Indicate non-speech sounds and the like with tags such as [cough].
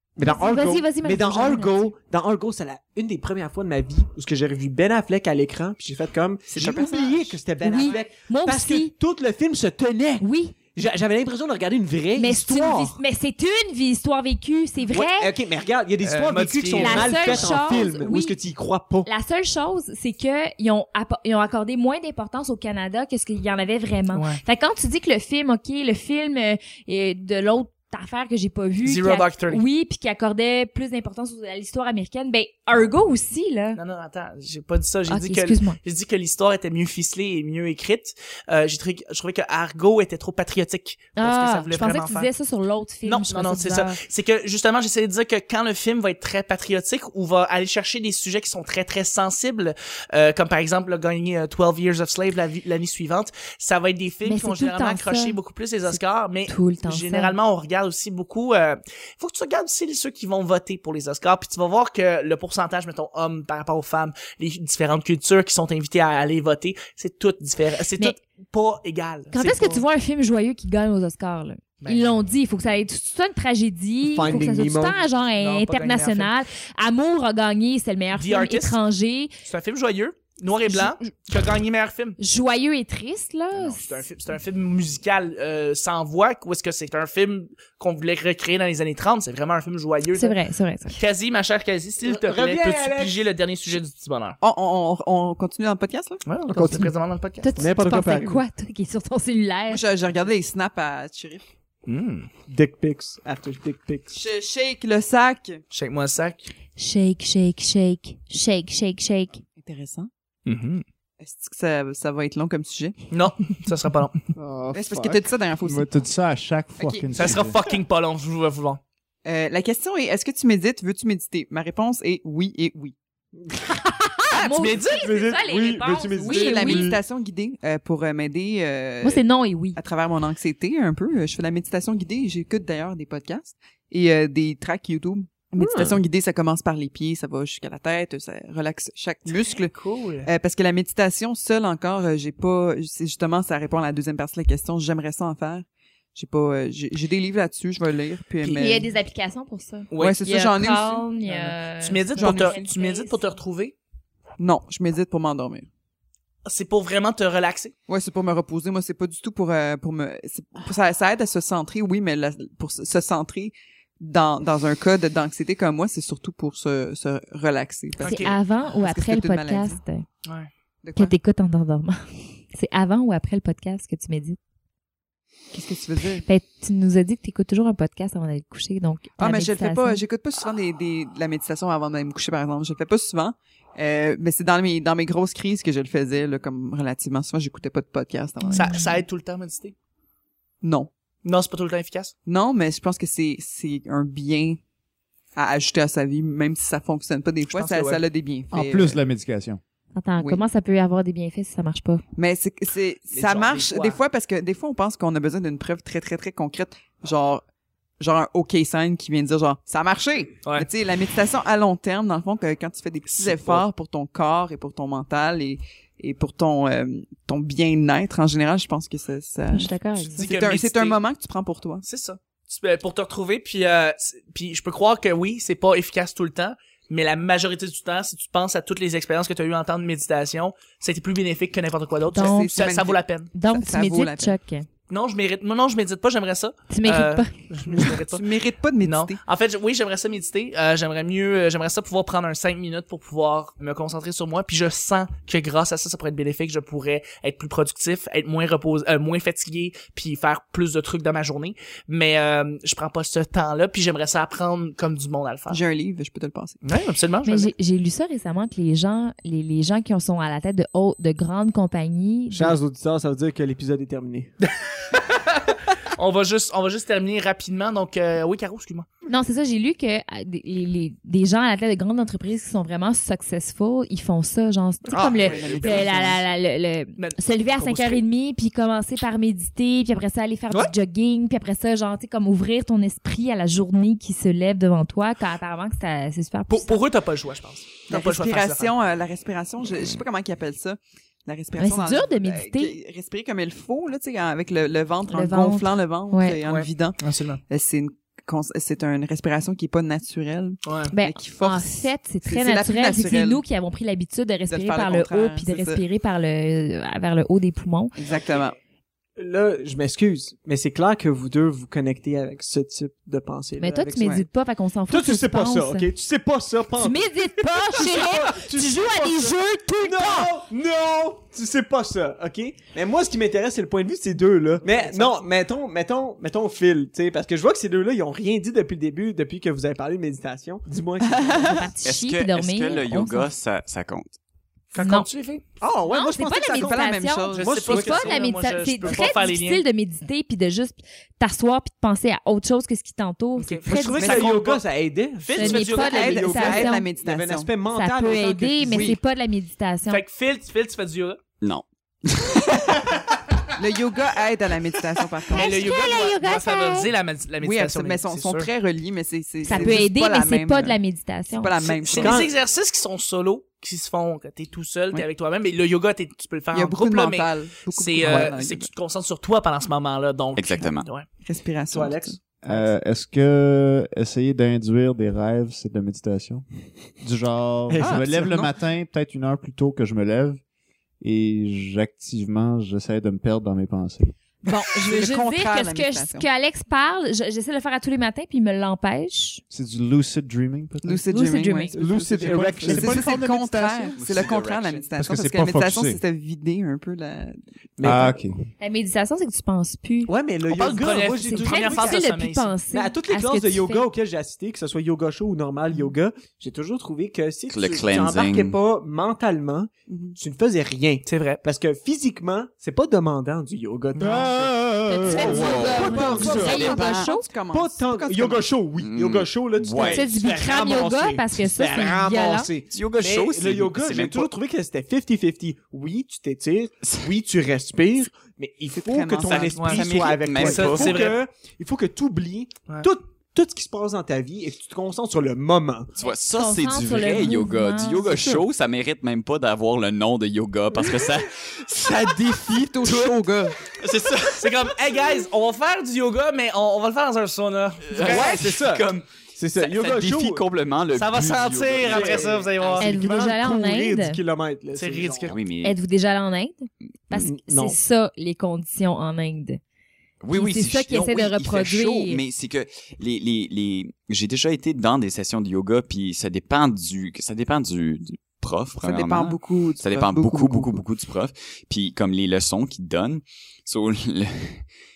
Mais dans Vas-y, Argo, vas-y, vas-y, mais dans Marie-Jo, j'en ai Argo, dans Argo, c'est la une des premières fois de ma vie où ce que j'ai revu Ben Affleck à l'écran, puis j'ai fait comme j'ai un oublié que c'était Ben Oui. Affleck Moi parce que aussi. tout le film se tenait. Oui, J'a- J'avais l'impression de regarder une vraie mais c'est une, vie, histoire. mais c'est une vie, histoire vécue, c'est vrai. Ouais, ok, mais regarde, il y a des histoires vécues qui sont modifié. La mal seule faites en chose, film. Où est-ce que oui. tu y crois pas? La seule chose, c'est que ils ont, appo- ils ont accordé moins d'importance au Canada que ce qu'il y en avait vraiment. Ouais. Fait que quand tu dis que le film, ok, le film euh, est de l'autre affaire que j'ai pas vue, Zero qui a- Dark Thirty. oui, puis qui accordait plus d'importance aux- à l'histoire américaine, ben Argo aussi là. Non, non, attends, j'ai pas dit ça. J'ai Ok, dit que excuse-moi. j'ai dit que l'histoire était mieux ficelée et mieux écrite. Euh, j'ai trouvé, que- je trouvais que Argo était trop patriotique pour ce que ça Ah, voulait je pensais vraiment que tu faire. disais ça sur l'autre film. Non, je non, non, trouvais c'est ça. bizarre. C'est que justement, j'essaie de dire que quand le film va être très patriotique ou va aller chercher des sujets qui sont très très sensibles, euh, comme par exemple le gagner euh, 12 Years of Slave la vi- l'année suivante, ça va être des films Mais qui vont c'est tout le généralement temps accrocher ça. beaucoup plus les Oscars, mais Tout le temps. ça. Généralement, on regarde aussi beaucoup. Euh, faut que tu regardes aussi ceux qui vont voter pour les Oscars, puis tu vas voir que le pourcentage, mettons, hommes par rapport aux femmes, les différentes cultures qui sont invitées à aller voter, c'est tout différent. C'est Mais- tout pas égal. Quand C'est est-ce que pas- tu vois un film joyeux qui gagne aux Oscars là? Ben, Ils l'ont dit, il faut que ça aille tout le temps une tragédie, il faut que ça soit Finding tout le Nemo. temps Non, genre pas le meilleur international. Amour a gagné, c'est le meilleur The film Artist. étranger. C'est un film joyeux. Noir et blanc, qui a gagné meilleur film. Joyeux et triste, là. Non, C'est un, film- c'est un film musical euh, sans voix, ou est-ce que c'est un film qu'on voulait recréer dans les années 30? C'est vraiment un film joyeux. C'est là. vrai, c'est vrai, c'est vrai. Quasi, ma chère Quasi, s'il te plaît, Reviens, peux-tu Alex. piger le dernier sujet du petit bonheur? Oh, On, on, on on continue dans le podcast, là? Ouais, on continue. continue présentement dans le podcast. Toi, tu, tu N'importe quoi peut pensais arriver. quoi, toi, qui est sur ton Moi, cellulaire? j'ai j'ai regardé les snaps à Chérif. Dick pics. After dick pics. Je shake le sac. Shake-moi le sac. Shake, shake, shake. Shake, shake, shake. Intéressant. Est-ce que ça, ça va être long comme sujet? Non, ça sera pas long. Oh, Mais C'est parce fuck. que t'as dit ça la dernière fois aussi. Moi, t'as dit ça à chaque fois Ok, qu'une Ça sera série. fucking pas long, je vous vous le Euh, la question est, est-ce que tu médites? Veux-tu méditer? Ma réponse est oui et oui. Ah, tu m'as dit? C'est ça, les Oui, réponses. veux-tu méditer? Oui, J'ai et la oui. méditation guidée euh, pour euh, m'aider euh, Moi, c'est non et oui. à travers mon anxiété un peu. Euh, Je fais la méditation guidée et j'écoute d'ailleurs des podcasts et euh, des tracks YouTube. Ah. La Méditation guidée, ça commence par les pieds, ça va jusqu'à la tête, ça relaxe chaque muscle. Cool. Euh, parce que la méditation seule encore, euh, j'ai pas. C'est justement, ça répond à la deuxième partie de la question. J'aimerais ça en faire. J'ai pas. euh, j'ai j'ai des livres là-dessus, je vais lire. Puis, Puis Puis mais- Il y a des applications pour ça. Ouais, c'est ça, j'en ai aussi. aussi. Tu euh, médites pour te, tu médites pour te retrouver? Non, je médite pour m'endormir. C'est pour vraiment te relaxer? Ouais, c'est pour me reposer. Moi, c'est pas du tout pour euh, pour me. c'est- Ça, ça aide à se centrer, oui, mais la- pour se se centrer dans dans un cas de- d'anxiété comme moi, c'est surtout pour se se relaxer. Parce Ok. C'est avant ou Parce que après le c'est une maladie. podcast euh, de que quoi? t'écoutes en t'endormant? [laughs] C'est avant ou après le podcast que tu médites? Qu'est-ce que tu veux dire? Ben, tu nous as dit que t'écoutes toujours un podcast avant d'aller te coucher, donc. Ah, la mais je le fais méditation- pas. J'écoute pas souvent des, des de la méditation avant d'aller me coucher, par exemple. Je le fais pas souvent. Euh, mais c'est dans mes dans mes grosses crises que je le faisais, là, comme relativement souvent. J'écoutais pas de podcast. Avant Ça, d'aller- ça aide tout le temps à méditer? Non, Non, c'est pas tout le temps efficace. non, mais je pense que c'est c'est un bien à ajouter à sa vie, même si ça fonctionne pas des fois. pense Ça, que ouais. ça a des Euh, bienfaits. En plus de la médication. Attends, Oui. comment ça peut avoir des bienfaits si ça marche pas? Mais c'est, c'est, Mais ça genre, marche des des fois. fois. parce que des fois on pense qu'on a besoin d'une preuve très très très concrète, genre genre un OK sign qui vient de dire genre ça a marché. Ouais. Mais Tu sais la méditation à long terme dans le fond que quand tu fais des petits C'est efforts pour ton corps et pour ton mental et et pour ton euh, ton bien-être en général, je pense que ça, ça Je suis d'accord avec Tu ça. dis c'est, que un, méditer- c'est un moment que tu prends pour toi. C'est ça. Tu- euh, Pour te retrouver, puis, euh, c'est- puis je peux croire que oui, c'est pas efficace tout le temps, mais la majorité du temps, si tu penses à toutes les expériences que tu as eues en temps de méditation, c'était plus bénéfique que n'importe quoi d'autre. Donc, ça, c'est ça vaut magnifique. la peine. Donc, ça tu vaut médites, la Chuck. Non, je mérite. Non, non, je médite pas, j'aimerais ça. Tu mérites Euh, pas. Je mérite pas. Tu mérites pas de méditer. Non. En fait, je- oui, j'aimerais ça méditer. Euh, j'aimerais mieux, euh, j'aimerais ça pouvoir prendre un 5 minutes pour pouvoir me concentrer sur moi. Puis je sens que grâce à ça, ça pourrait être bénéfique. Je pourrais être plus productif, être moins repos, euh, moins fatigué, puis faire plus de trucs dans ma journée. Mais euh, je prends pas ce temps-là. Puis j'aimerais ça apprendre comme du monde à le faire. J'ai un livre, je peux te le passer. Oui, absolument. je Mais me- j'ai- j'ai lu ça récemment que les gens, les, les gens qui en sont à la tête de hautes, de grandes compagnies, Chers auditeurs, ça veut dire que l'épisode est terminé. on va juste, on va juste terminer rapidement. Donc euh, oui, Caro, excuse-moi. Non, c'est ça, j'ai lu que euh, des, les- les- des gens à la tête de grandes entreprises qui sont vraiment successful, ils font ça, genre, c'est Ah, comme le, oui, la le- méditation. la- la- la- le- le- Mais- se lever à Comme au 5h30, puis commencer par méditer, puis après ça, aller faire Ouais. du jogging, puis après ça, genre, tu sais, comme ouvrir ton esprit à la journée qui se lève devant toi, quand apparemment que ça- c'est super Pour, pour eux, t'as pas le choix, je pense. T'as La pas le choix. de faire ça. respiration, euh, la respiration, je, je sais pas comment ils appellent ça. La respiration. Mais c'est dans dur le- de méditer. euh, que- respirer comme il faut, là, tu sais, avec le, le ventre, Le en ventre. gonflant le ventre Ouais. et en Ouais. le vidant. Absolument. Euh, C'est une, cons- c'est une respiration qui est pas naturelle. Ouais. Ben, mais qui force. En fait, c'est C'est- très c'est la plus naturel. C'est que C'est naturelle. nous qui avons pris l'habitude de respirer faire le par le haut, contraire, puis de c'est ça. respirer par le, euh, vers le haut des poumons. Exactement. Là, je m'excuse, mais c'est clair que vous deux vous connectez avec ce type de pensée. Mais toi, tu médites pas, fait qu'on s'en fout. Toi, ce tu que sais pas ça, penses. ok? Tu sais pas ça, pas Tu médites pas, chérie! Tu joues à des jeux tout le temps! Non, non, tu sais pas ça, ok? Mais moi, ce qui m'intéresse, c'est le point de vue de ces deux-là. Mais non, mettons, mettons, mettons Phil, tu sais, parce que je vois que ces deux-là, ils ont rien dit depuis le début, depuis que vous avez parlé de méditation. Dis-moi. [laughs] que- On est parti Est-ce chier que, puis est dormir. que le On yoga, ça, ça compte? Quand Non. tu les fais? Ah ouais, Non, moi je c'est pensais pas que la ça compte. C'est pas la même chose. Je Moi, sais c'est s'en- pas pas C'est ce pas que de la Moi, je- méditation. je C'est peux pas très faire les liens. difficile de méditer puis de juste t'asseoir puis de penser à autre chose que ce qui t'entoure. Ok. C'est Moi, très je trouvais Mais ça difficile. le compte yoga, pas. ça aidait. Phil, Ce tu fais n'est du pas yoga? de aide, la ça aide la méditation. Il y avait un méditation. aspect mental. Ça peut autant que aider, mais physique. c'est pas de la méditation. Fait que Phil, tu- Phil, tu fais du yoga. Non. Le yoga aide à la méditation, par contre. Mais le Est-ce yoga, que le doit- yoga, doit ça favoriser la, médi- la Oui, méditation. absolument, mais sont, c'est sont sûr. très reliés, mais c'est, c'est, Ça c'est peut juste aider, pas la mais c'est même, pas de la euh, méditation. C'est pas la C'est- même C'est chose. des exercices qui sont solo, qui se font quand t'es tout seul, t'es Oui. avec toi-même. Mais le yoga, t'es- tu peux le faire Il y a en beaucoup groupe, de là, mais mental. beaucoup, c'est beaucoup de euh, mental dans le c'est que yoga. tu te concentres sur toi pendant ce moment-là. Donc, euh, Exactement. Ouais. Respiration. Toi, Alex? tout Euh, Est-ce que essayer d'induire des rêves, c'est de la méditation? Du genre, je me lève le non. matin, peut-être une heure plus tôt que je me lève, et j'activement, j'essaie de me perdre dans mes pensées. Bon, je veux le juste dire contraire de que la ce que, je- ce méditation. qu'Alex parle, je- j'essaie de le faire à tous les matins, puis il me l'empêche. C'est du lucid dreaming, peut-être? Lucid Lucid dreaming. dreaming. ouais. Lucid C'est pas- Erection. Mais C'est c'est pas ça, une c'est forme le de contraire. méditation. C'est le contraire de Parce la que méditation. c'est Parce que pas la méditation, focusé. c'est de vider un peu la. Mais- ah, ok. La méditation, c'est que tu penses plus. Ouais, mais le On parle du yoga, progrès- moi, j'ai C'est toujours- très Première phase de difficile de sommeil, plus ça. penser. Mais à toutes les à ce classes que de tu yoga fais. Mm-hmm. auxquelles j'ai assisté, que ce soit yoga show ou normal yoga, j'ai toujours trouvé que si tu Le cleansing. n'embarquais pas mentalement, Mm-hmm. tu ne faisais rien. C'est vrai. Parce que physiquement, c'est pas demandant du yoga. tant que ça. Tu fais Ah! du Pas Tu tant que fais ça. yoga show. Pas tant que Yoga show, oui. Mm. Yoga show, là, tu Ouais. Tu fais du te fais Bikram yoga, ramasser. parce que Tu te ça, fais c'est ramasser. Du yoga Mais show, c'est le yoga, c'est j'ai même toujours pas... trouvé que c'était 50-50. Oui, tu t'étires. Oui, tu respires. Mais il faut vraiment que ton ça. esprit Ouais. Ça mérite soit avec même toi. pas. Il faut C'est que- Il faut que tu oublies Ouais. tout, tout ce qui se passe dans ta vie et que tu te concentres sur le moment. Tu vois, ça, c'est Concentre du sur le vrai yoga. mouvement. Du yoga show, ça mérite même pas d'avoir le nom de yoga parce que ça, [laughs] ça [laughs] défie tout. yoga. C'est ça. C'est comme, hey guys, on va faire du yoga, mais on, on va le faire dans un sauna. [laughs] Ouais, c'est ça. Comme, C'est ça, ça. ça yoga défie show. complètement le Ça va but du sentir yoga. après ça, vous allez voir. c'est Êtes-vous l'équivalent déjà allé en de courir Inde? 10 kilomètres, là. C'est genre- ridicule. Ah Oui, mais... Êtes-vous déjà allé en Inde? Parce que Mm, non. c'est ça, les conditions en Inde. Oui, Puis oui, c'est ça qu'ils chiant. essaient de Oui, il fait chaud, reproduire. mais c'est que les, les, les... j'ai déjà été dans des sessions de yoga, puis ça dépend du, ça dépend du, du prof, Ça premièrement. dépend beaucoup. du Ça prof, dépend beaucoup, beaucoup, beaucoup du prof. Puis comme les leçons qu'il donne. So,